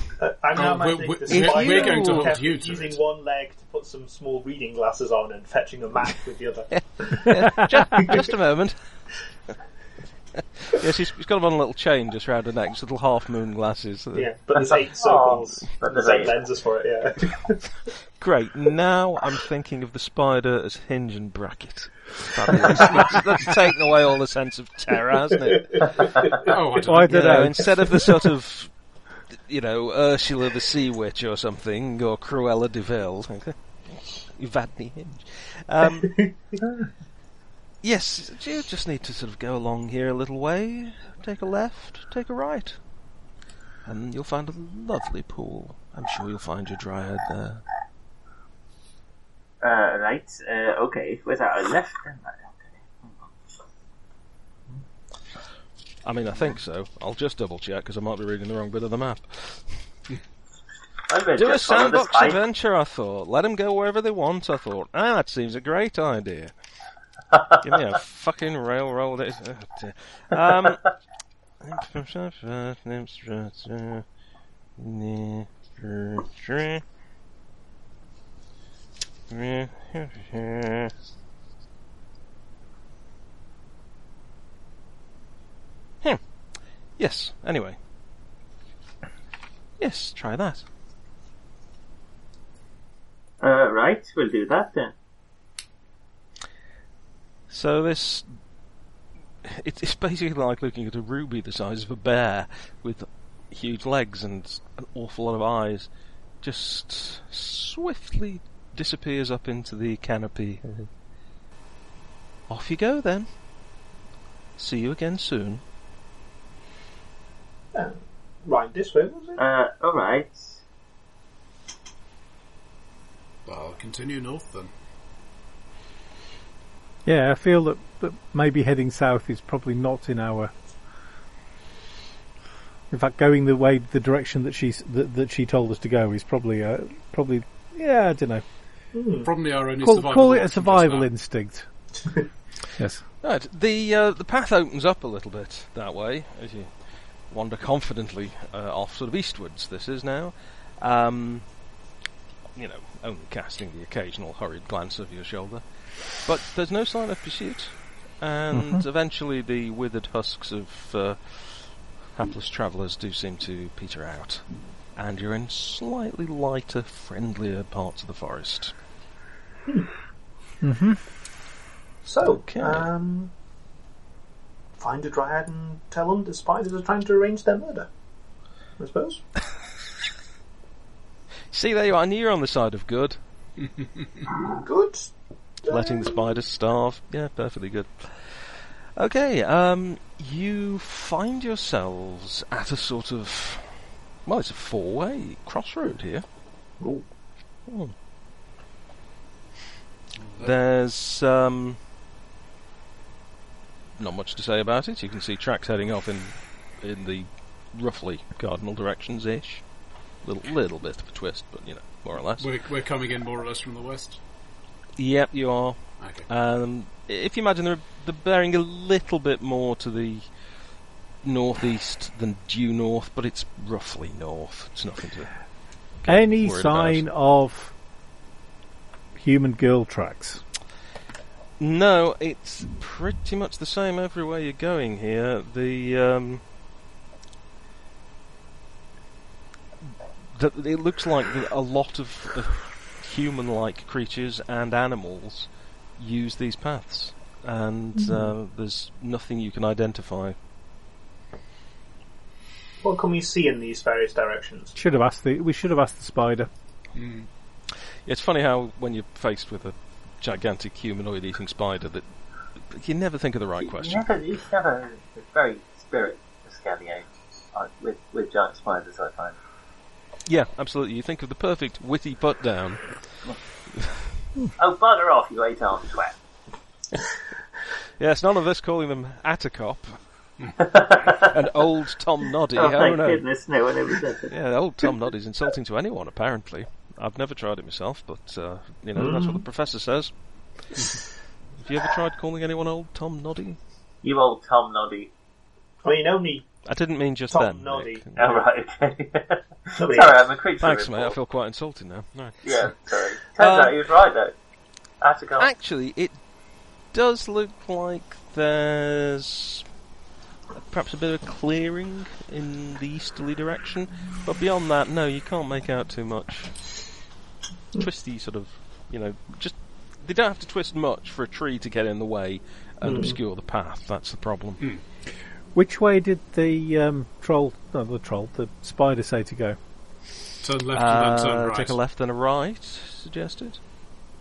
Uh, I'm now Oh, imagining we're- this we're- spider we're going to hold carefully you to using it. one leg to put some small reading glasses on and fetching a map with the other. just, just a moment. yes, he's, he's got him on a little chain just round her neck, just little half moon glasses. Yeah, but there's eight circles, But there's there's eight eight. lenses for it. Yeah. Great. Now I'm thinking of the spider as hinge and bracket. Fabulous. that's, that's taken away all the sense of terror, hasn't it? Oh, I don't I You don't know, know. instead of the sort of, you know, Ursula the Sea Witch or something, or Cruella de Vil, Evadne Hinge. Um, yes, you just need to sort of go along here a little way, take a left, take a right, and you'll find a lovely pool. I'm sure you'll find your dryad there. Uh, right, uh, okay, where's our left and right? I mean, I think so. I'll just double check because I might be reading the wrong bit of the map. Well, we'll Do a just follow the sandbox spike. adventure, I thought. Let them go wherever they want, I thought. Ah, that seems a great idea. Give me a fucking railroad. It's- oh, dear. Um, Hmm. Yes, anyway. Yes, try that. Uh, right, we'll do that then. So this, it, it's basically like looking at a ruby the size of a bear with huge legs and an awful lot of eyes, just swiftly disappears up into the canopy. Off you go then. See you again soon. Yeah. Right, this way, was it? Uh, all right. Well, I'll continue north then. Yeah, I feel that, that maybe heading south is probably not in our. In fact, going the way, the direction that she's that, that she told us to go is probably uh, probably yeah, I don't know. Probably our only Call, survival. call it option a just survival now. instinct. yes. Right, the uh, the path opens up a little bit that way as you wander confidently uh, off sort of eastwards. This is now, um, you know, only casting the occasional hurried glance over your shoulder, but there's no sign of pursuit, and eventually the withered husks of uh, hapless travellers do seem to peter out, and you're in slightly lighter, friendlier parts of the forest. So, Okay. um, find a dryad and tell them the spiders are trying to arrange their murder. I suppose. See, there you are. I knew you're on the side of good. Good. Uh, letting the spiders starve. Yeah, perfectly good. Okay, um, you find yourselves at a sort of, well, it's a four-way crossroad here. Ooh. Hmm. There's um, not much to say about it. You can see tracks heading off in in the roughly cardinal directions ish. Little little bit of a twist, but you know, more or less. We're, we're coming in more or less from the west. Yep, you are. Okay. Um, if you imagine they're, they're bearing a little bit more to the northeast than due north, but it's roughly north. It's nothing to. Any worried sign of human girl tracks? No, it's pretty much the same everywhere you're going here. The um, that it looks like that a lot of uh, human-like creatures and animals use these paths, and Mm-hmm. uh, there's nothing you can identify. What can we see in these various directions? Should have asked the. We should have asked the spider. It's funny how when you're faced with a gigantic humanoid-eating spider, that you never think of the right question. Never, he's never the very spirit of Scavio uh, with, with giant spiders, I find. Yeah, absolutely. You think of the perfect witty put down. Oh, bugger off, you eight armed twat. Yes, none of us calling them Atacop. and old Tom Noddy. Oh, oh thank no. goodness, no one ever said that. Yeah, old Tom Nod is insulting to anyone, apparently. I've never tried it myself, but, uh, you know, that's what Mm. the professor says. Have you ever tried calling anyone old Tom Noddy? You old Tom Noddy. I mean, only I didn't mean just Tom them. Noddy. Nick. Oh, right, okay. Nobody sorry, I'm a creature. Thanks, mate. I report. feel quite insulted now. No. Yeah, sorry. Turns Um, out he was right, though. Atacom. Actually, it does look like there's perhaps a bit of a clearing in the easterly direction, but beyond that, no, you can't make out too much. Twisty sort of, you know, just they don't have to twist much for a tree to get in the way and obscure the path. That's the problem. Which way did the um, troll? No, the troll. The spider say to go. Turn left and then turn Uh, right. Take a left and a right, suggested.